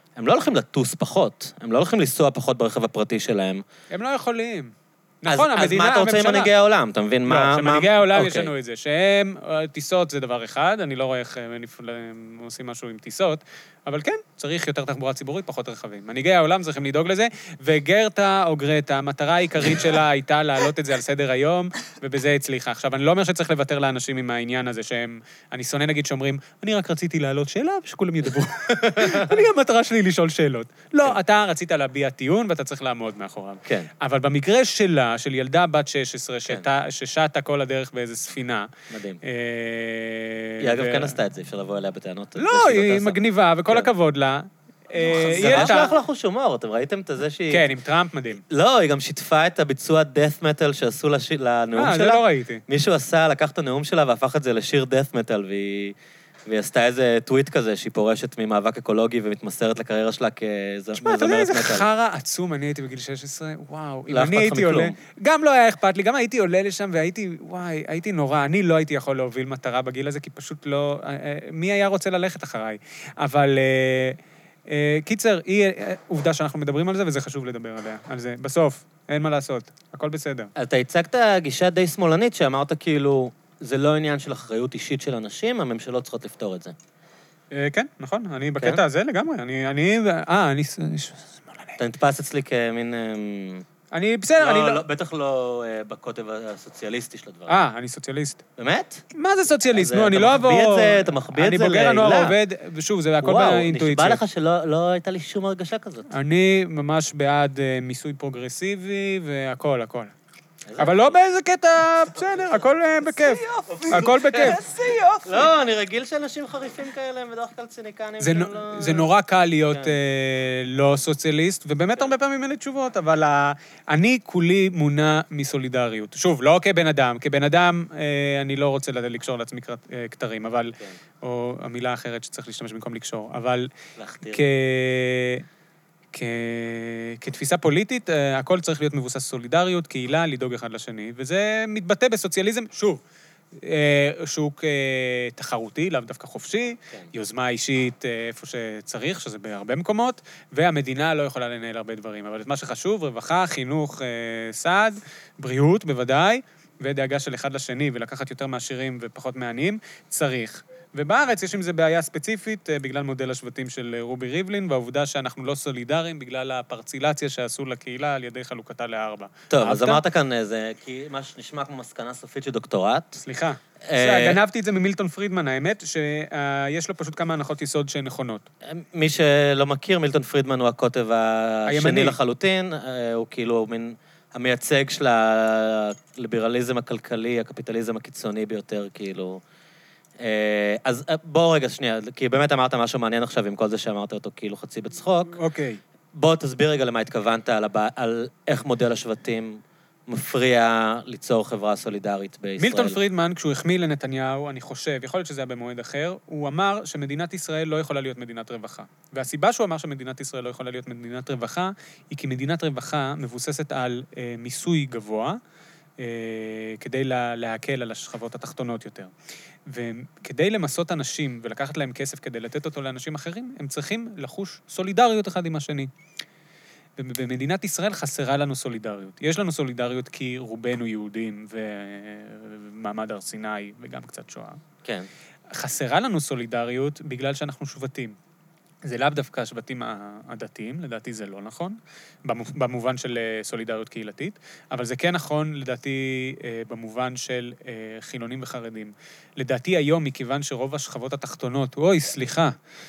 הם לא הולכים לטוס פחות, הם לא הולכים לנסוע פחות ברכב הפרטי שלהם. הם לא יכולים. אז- נכון, המדינה, אז מה אתה רוצה עם הממשלה- מנהיגי העולם? אתה מבין לא, מה... עכשיו, מה- מנהיגי העולם אוקיי. ישנו את זה, שהם, אה, טיסות זה דבר אחד, אני לא רואה איך הם נפ- הם עושים משהו עם טיסות, אבל כן, צריך יותר תחבורה ציבורית, פחות רכבים. מנהיגי העולם צריכים לדאוג לזה, וגרטה או גרטה, המטרה העיקרית שלה הייתה להעלות את זה על סדר היום, ובזה הצליחה. עכשיו, אני לא אומר שצריך לוותר לאנשים עם העניין הזה שהם... אני שונא נגיד שאומרים, אני רק רציתי להעלות שאלה ושכולם ידברו. אני, המטרה שלי היא לשאול שאלות. לא, אתה רצית להביע טיעון ואתה צריך לעמוד מאחוריו. כן. אבל במקרה שלה, של ילדה בת 16, שתה, ששטה כל הדרך באיזה ספינה... מדהים. אה, היא אגב ו- כן עשתה את זה, אפשר לבוא אליה בטענות. על זה לא, שהיא היא טסה. מגניבה, וכל כן. הכבוד לה. אה, זה היא ממש לא העלתה... אחלה חוש הומור, אתם ראיתם את זה שהיא... כן, עם טראמפ מדהים. לא, היא גם שיתפה את הביצוע death metal שעשו לש- לנאום אה, זה שלה. לא ראיתי. מישהו עשה, לקח את הנאום שלה והפך את זה לשיר death metal, והיא, והיא עשתה איזה טוויט כזה שהיא פורשת ממאבק אקולוגי ומתמסרת לקריירה שלה כזמרת תשמע, אתה יודע איזה מטאל. חרא עצום אני הייתי בגיל 16? וואו, אם לא אני אכפת לך הייתי עולה... מכלום. גם לא היה אכפת לי, גם הייתי עולה לשם והייתי, וואי, הייתי נורא. אני לא הייתי יכול להוביל מטרה בגיל הזה, כי פשוט לא... אה, אה, מי היה רוצה ללכת אחריי? אבל... אה, אה, קיצר, היא אה, עובדה שאנחנו מדברים על זה, וזה חשוב לדבר עליה, על זה. בסוף, אין מה לעשות, הכל בסדר. אתה הצגת גישה די שמאלנית שאמרת כאילו, זה לא עניין של אחריות אישית של אנשים, הממשלות צריכות לפתור את זה. אה, כן, נכון, אני בקטע הזה לגמרי. אני... אני... אה, אני... ס- ש- שמאלני. אתה נתפס אצלי כמין... אמ, אני... בסדר, אני לא, לא... לא, בטח לא אה, בקוטב הסוציאליסטי של הדברים. אה, אני סוציאליסט. באמת? מה זה סוציאליסט? אז אה, נו, אתה אני לא מחביא אעבור... את זה, אתה מחביא את זה אני בוגר לעילה. הנוער העובד, ושוב, זה הכל וואו, נשבע באינטואיציה. לך שלא לא הייתה לי שום הרגשה כזאת. אני ממש בעד אה, מיסוי פרוגרסיבי והכל, הכל. איזה- אבל לא באיזה קטע, בסדר, הכל אה, בכיף. יופי. הכל בכיף. איזה יופי. לא, אני רגיל שאנשים חריפים כאלה הם בדרך כלל ציניקנים. זה שהם נו- לא- זה נורא קל להיות כן. אה, לא סוציאליסט, ובאמת הרבה פעמים אין לי תשובות, אבל ה- אני כולי מונע מסולידריות. שוב, לא כבן אדם, כבן אדם אה, אני לא רוצה ל- לקשור לעצמי קרט- אה, כתרים, אבל... כן, או המילה האחרת שצריך להשתמש במקום לקשור, אבל... להכתיר. כ... כ... כתפיסה פוליטית, אה, הכל צריך להיות מבוסס סולידריות, קהילה, לדאוג אחד לשני, וזה מתבטא בסוציאליזם, שוב, אה, שוק אה, תחרותי, לאו דווקא חופשי, כן. יוזמה אישית אה, איפה שצריך, שזה בהרבה מקומות, והמדינה לא יכולה לנהל הרבה דברים. אבל את מה שחשוב, רווחה, חינוך, אה, סעד, בריאות בוודאי, ודאגה של אחד לשני, ולקחת יותר מהעשירים ופחות מהעניים, צריך. ובארץ יש עם זה בעיה ספציפית, אה, בגלל מודל השבטים של אה, רובי ריבלין, והעובדה שאנחנו לא סולידריים בגלל הפרצילציה שעשו לקהילה על ידי חלוקתה לארבע. טוב, אז אהבת? אמרת כאן איזה, כי מה שנשמע כמו מסקנה סופית של דוקטורט. סליחה. אה, גנבתי את זה ממילטון פרידמן, האמת, שיש לו פשוט כמה הנחות יסוד שהן נכונות. אה, מי שלא מכיר, מילטון פרידמן הוא הקוטב הימני. השני לחלוטין. אה, הוא כאילו מין המייצג של הליברליזם הכלכלי, הקפיטליזם הקיצוני ביותר, כאילו. אה, אז אה, בואו רגע, שנייה, כי באמת אמרת משהו מעניין עכשיו עם כל זה שאמרת אותו כאילו חצי בצחוק. אוקיי. בוא תסביר רגע למה התכוונת, על, הבע... על איך מודל השבטים מפריע ליצור חברה סולידרית בישראל. מילטון פרידמן, כשהוא החמיא לנתניהו, אני חושב, יכול להיות שזה היה במועד אחר, הוא אמר שמדינת ישראל לא יכולה להיות מדינת רווחה. והסיבה שהוא אמר שמדינת ישראל לא יכולה להיות מדינת רווחה, היא כי מדינת רווחה מבוססת על אה, מיסוי גבוה, אה, כדי לה, להקל על השכבות התחתונות יותר. וכדי למסות אנשים ולקחת להם כסף כדי לתת אותו לאנשים אחרים, הם צריכים לחוש סולידריות אחד עם השני. במדינת ישראל חסרה לנו סולידריות. יש לנו סולידריות כי רובנו יהודים ומעמד הר סיני וגם קצת שואה. כן. חסרה לנו סולידריות בגלל שאנחנו שבטים. זה לאו דווקא השבטים ה- הדתיים, לדעתי זה לא נכון, במו- במובן של אה, סולידריות קהילתית, אבל זה כן נכון לדעתי אה, במובן של אה, חילונים וחרדים. לדעתי היום, מכיוון שרוב השכבות התחתונות, אוי, סליחה,